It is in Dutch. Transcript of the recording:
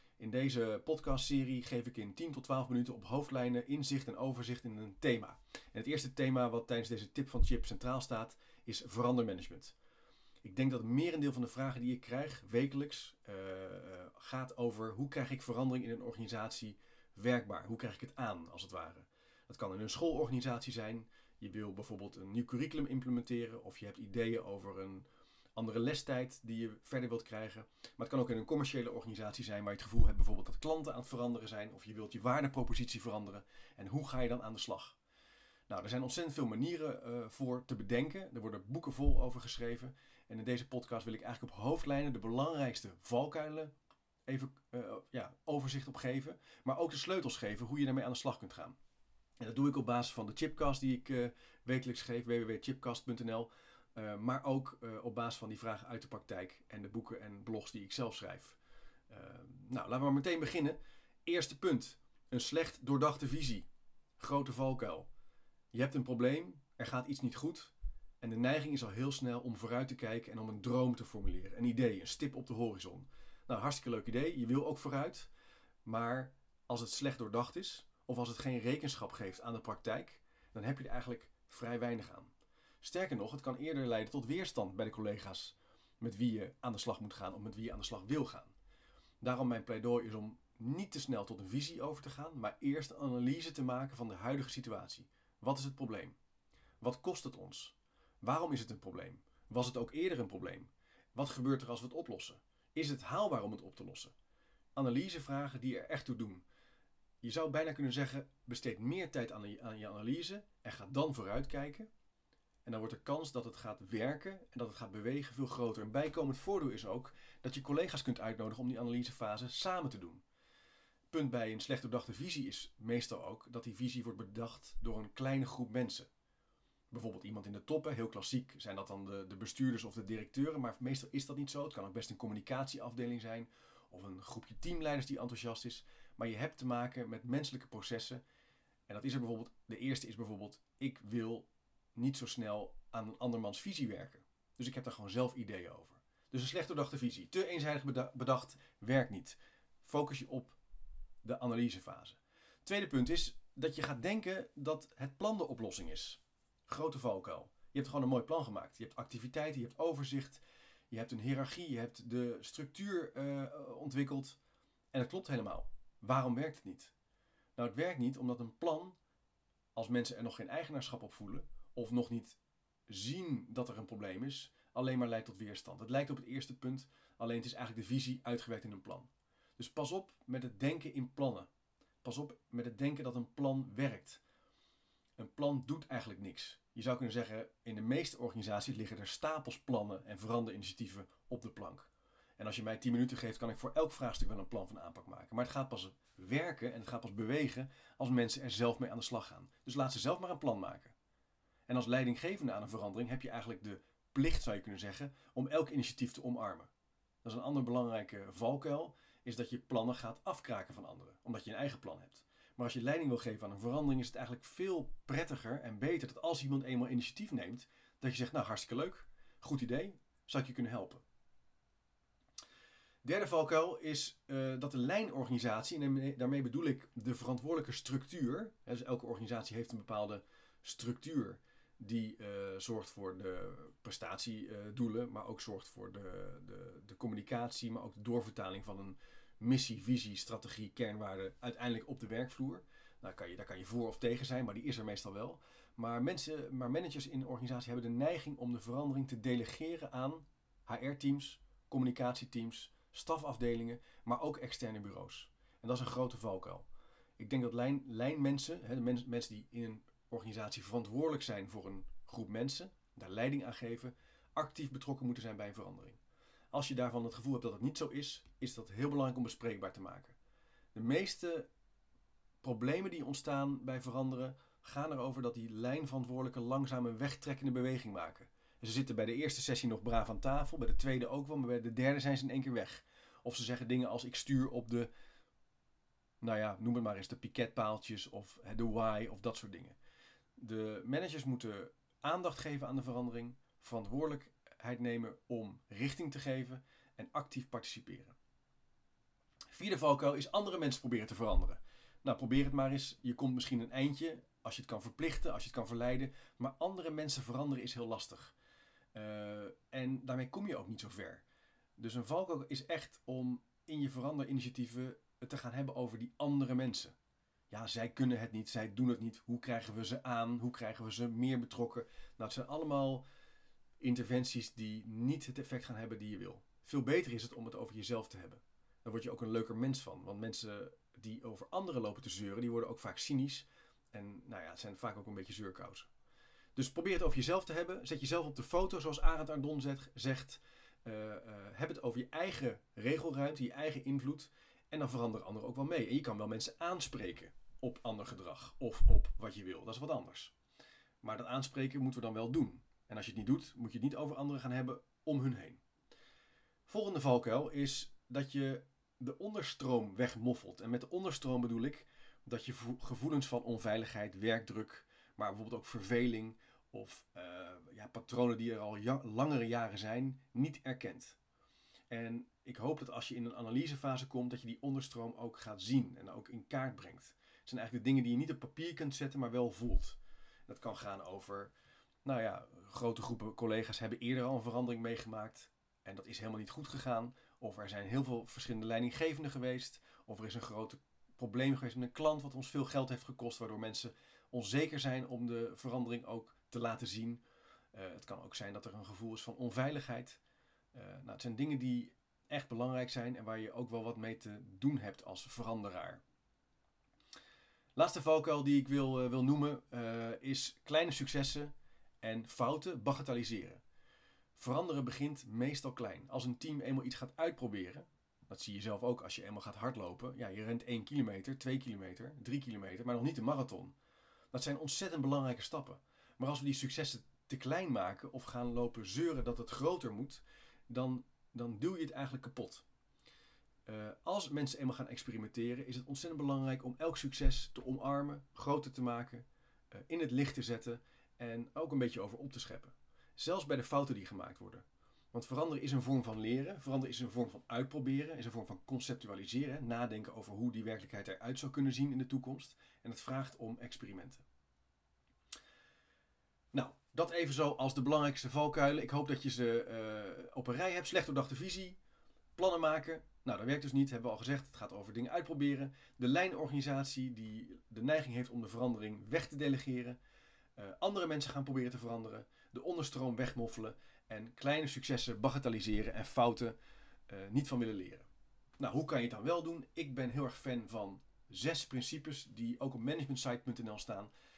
In deze podcastserie geef ik in 10 tot 12 minuten op hoofdlijnen inzicht en overzicht in een thema. En het eerste thema wat tijdens deze Tip van Chip centraal staat is verandermanagement. Ik denk dat het merendeel van de vragen die ik krijg wekelijks uh, gaat over hoe krijg ik verandering in een organisatie werkbaar? Hoe krijg ik het aan, als het ware? Dat kan in een schoolorganisatie zijn. Je wil bijvoorbeeld een nieuw curriculum implementeren of je hebt ideeën over een andere lestijd die je verder wilt krijgen. Maar het kan ook in een commerciële organisatie zijn waar je het gevoel hebt bijvoorbeeld dat klanten aan het veranderen zijn of je wilt je waardepropositie veranderen. En hoe ga je dan aan de slag? Nou, er zijn ontzettend veel manieren uh, voor te bedenken. Er worden boeken vol over geschreven. En in deze podcast wil ik eigenlijk op hoofdlijnen de belangrijkste valkuilen even uh, ja, overzicht op geven. Maar ook de sleutels geven hoe je daarmee aan de slag kunt gaan. En dat doe ik op basis van de chipcast die ik uh, wekelijks geef, www.chipcast.nl. Uh, maar ook uh, op basis van die vragen uit de praktijk en de boeken en blogs die ik zelf schrijf. nou, laten we maar meteen beginnen. Eerste punt. Een slecht doordachte visie. Grote valkuil. Je hebt een probleem, er gaat iets niet goed. En de neiging is al heel snel om vooruit te kijken en om een droom te formuleren. Een idee, een stip op de horizon. Nou, hartstikke leuk idee. Je wil ook vooruit. Maar als het slecht doordacht is, of als het geen rekenschap geeft aan de praktijk, dan heb je er eigenlijk vrij weinig aan. Sterker nog, het kan eerder leiden tot weerstand bij de collega's met wie je aan de slag moet gaan of met wie je aan de slag wil gaan. Daarom mijn pleidooi is om niet te snel tot een visie over te gaan, maar eerst een analyse te maken van de huidige situatie. Wat is het probleem? Wat kost het ons? Waarom is het een probleem? Was het ook eerder een probleem? Wat gebeurt er als we het oplossen? Is het haalbaar om het op te lossen? Analysevragen die er echt toe doen. Je zou bijna kunnen zeggen: besteed meer tijd aan, je analyse en ga dan vooruitkijken. En dan wordt de kans dat het gaat werken en dat het gaat bewegen veel groter. Een bijkomend voordeel is ook dat je collega's kunt uitnodigen om die analysefase samen te doen. Punt bij een slecht doordachte visie is meestal ook dat die visie wordt bedacht door een kleine groep mensen. Bijvoorbeeld iemand in de toppen, heel klassiek zijn dat dan de, de bestuurders of de directeuren, maar meestal is dat niet zo. Het kan ook best een communicatieafdeling zijn of een groepje teamleiders die enthousiast is. Maar je hebt te maken met menselijke processen. En dat is er bijvoorbeeld, de eerste is bijvoorbeeld, ik wil niet zo snel aan een andermans visie werken. Dus ik heb daar gewoon zelf ideeën over. Dus een slecht doordachte visie, te eenzijdig bedacht, werkt niet. Focus je op de analysefase. Tweede punt is dat je gaat denken dat het plan de oplossing is. Grote valkuil. Je hebt gewoon een mooi plan gemaakt. Je hebt activiteiten, je hebt overzicht, je hebt een hiërarchie, je hebt de structuur uh, ontwikkeld. En dat klopt helemaal. Waarom werkt het niet? Nou, het werkt niet omdat een plan, als mensen er nog geen eigenaarschap op voelen, of nog niet zien dat er een probleem is, alleen maar leidt tot weerstand. Het lijkt op het eerste punt, alleen het is eigenlijk de visie uitgewerkt in een plan. Dus pas op met het denken in plannen. Pas op met het denken dat een plan werkt. Een plan doet eigenlijk niks. Je zou kunnen zeggen, in de meeste organisaties liggen er stapels plannen en veranderinitiatieven op de plank. En als je mij 10 minuten geeft, kan ik voor elk vraagstuk wel een plan van aanpak maken. Maar het gaat pas werken en het gaat pas bewegen als mensen er zelf mee aan de slag gaan. Dus laat ze zelf maar een plan maken. En als leidinggevende aan een verandering heb je eigenlijk de plicht, zou je kunnen zeggen, om elk initiatief te omarmen. Dat is een ander belangrijke valkuil, is dat je plannen gaat afkraken van anderen, omdat je een eigen plan hebt. Maar als je leiding wil geven aan een verandering, is het eigenlijk veel prettiger en beter dat als iemand eenmaal initiatief neemt, dat je zegt, nou hartstikke leuk, goed idee, zou ik je kunnen helpen. Derde valkuil is uh, dat de lijnorganisatie, en daarmee bedoel ik de verantwoordelijke structuur, dus elke organisatie heeft een bepaalde structuur die uh, zorgt voor de prestatiedoelen, maar ook zorgt voor de, de, de communicatie, maar ook de doorvertaling van een missie, visie, strategie, kernwaarden uiteindelijk op de werkvloer. Nou, kan je, daar kan je voor of tegen zijn, maar die is er meestal wel. Maar, mensen, maar managers in de organisatie hebben de neiging om de verandering te delegeren aan HR-teams, communicatieteams, stafafdelingen, maar ook externe bureaus. En dat is een grote valkuil. Ik denk dat lijn, lijnmensen, hè, de mens, mensen die in een organisatie verantwoordelijk zijn voor een groep mensen, daar leiding aan geven, actief betrokken moeten zijn bij een verandering. Als je daarvan het gevoel hebt dat het niet zo is, is dat heel belangrijk om bespreekbaar te maken. De meeste problemen die ontstaan bij veranderen gaan erover dat die lijnverantwoordelijken langzaam een wegtrekkende beweging maken. Ze zitten bij de eerste sessie nog braaf aan tafel, bij de tweede ook wel, maar bij de derde zijn ze in één keer weg. Of ze zeggen dingen als ik stuur op de, nou ja, noem het maar eens, de piketpaaltjes of de why of dat soort dingen. De managers moeten aandacht geven aan de verandering, verantwoordelijk verantwoordelijkheid nemen om richting te geven en actief participeren. Vierde valkuil is andere mensen proberen te veranderen. Nou, probeer het maar eens. Je komt misschien een eindje als je het kan verplichten, als je het kan verleiden. Maar andere mensen veranderen is heel lastig. Uh, en daarmee kom je ook niet zo ver. Dus een valkuil is echt om in je veranderinitiatieven het te gaan hebben over die andere mensen. Ja, zij kunnen het niet, zij doen het niet. Hoe krijgen we ze aan? Hoe krijgen we ze meer betrokken? Nou, het zijn allemaal interventies die niet het effect gaan hebben die je wil. Veel beter is het om het over jezelf te hebben. Daar word je ook een leuker mens van. Want mensen die over anderen lopen te zeuren, die worden ook vaak cynisch. En nou ja, het zijn vaak ook een beetje zeurkousen. Dus probeer het over jezelf te hebben. Zet jezelf op de foto, zoals Arend Ardon zegt. Uh, uh, heb het over je eigen regelruimte, je eigen invloed. En dan veranderen anderen ook wel mee. En je kan wel mensen aanspreken op ander gedrag of op wat je wil. Dat is wat anders. Maar dat aanspreken moeten we dan wel doen. En als je het niet doet, moet je het niet over anderen gaan hebben om hun heen. Volgende valkuil is dat je de onderstroom wegmoffelt. En met de onderstroom bedoel ik dat je gevoelens van onveiligheid, werkdruk, maar bijvoorbeeld ook verveling of uh, ja, patronen die er al langere jaren zijn, niet erkent. En ik hoop dat als je in een analysefase komt, dat je die onderstroom ook gaat zien en ook in kaart brengt. Het zijn eigenlijk de dingen die je niet op papier kunt zetten, maar wel voelt. Dat kan gaan over, nou ja, grote groepen collega's hebben eerder al een verandering meegemaakt en dat is helemaal niet goed gegaan. Of er zijn heel veel verschillende leidinggevenden geweest. Of er is een groot probleem geweest met een klant wat ons veel geld heeft gekost, waardoor mensen onzeker zijn om de verandering ook te laten zien. Uh, het kan ook zijn dat er een gevoel is van onveiligheid. Uh, nou, het zijn dingen die echt belangrijk zijn en waar je ook wel wat mee te doen hebt als veranderaar. Laatste valkuil die ik wil, uh, wil noemen is kleine successen en fouten bagatelliseren. Veranderen begint meestal klein. Als een team eenmaal iets gaat uitproberen, dat zie je zelf ook als je eenmaal gaat hardlopen. Ja, je rent 1 kilometer, 2 kilometer, 3 kilometer, maar nog niet de marathon. Dat zijn ontzettend belangrijke stappen. Maar als we die successen te klein maken of gaan lopen zeuren dat het groter moet, dan, dan duw je het eigenlijk kapot. Uh, als mensen eenmaal gaan experimenteren, is het ontzettend belangrijk om elk succes te omarmen, groter te maken, uh, in het licht te zetten en ook een beetje over op te scheppen. Zelfs bij de fouten die gemaakt worden. Want veranderen is een vorm van leren, veranderen is een vorm van uitproberen, is een vorm van conceptualiseren, nadenken over hoe die werkelijkheid eruit zou kunnen zien in de toekomst. En het vraagt om experimenten. Nou, dat even zo als de belangrijkste valkuilen. Ik hoop dat je ze uh, op een rij hebt. Slecht doordachte visie, plannen maken. Nou, dat werkt dus niet, hebben we al gezegd. Het gaat over dingen uitproberen. De lijnorganisatie die de neiging heeft om de verandering weg te delegeren. Uh, andere mensen gaan proberen te veranderen. De onderstroom wegmoffelen en kleine successen bagatelliseren en fouten uh, niet van willen leren. Nou, hoe kan je het dan wel doen? Ik ben heel erg fan van zes principes die ook op managementsite.nl staan.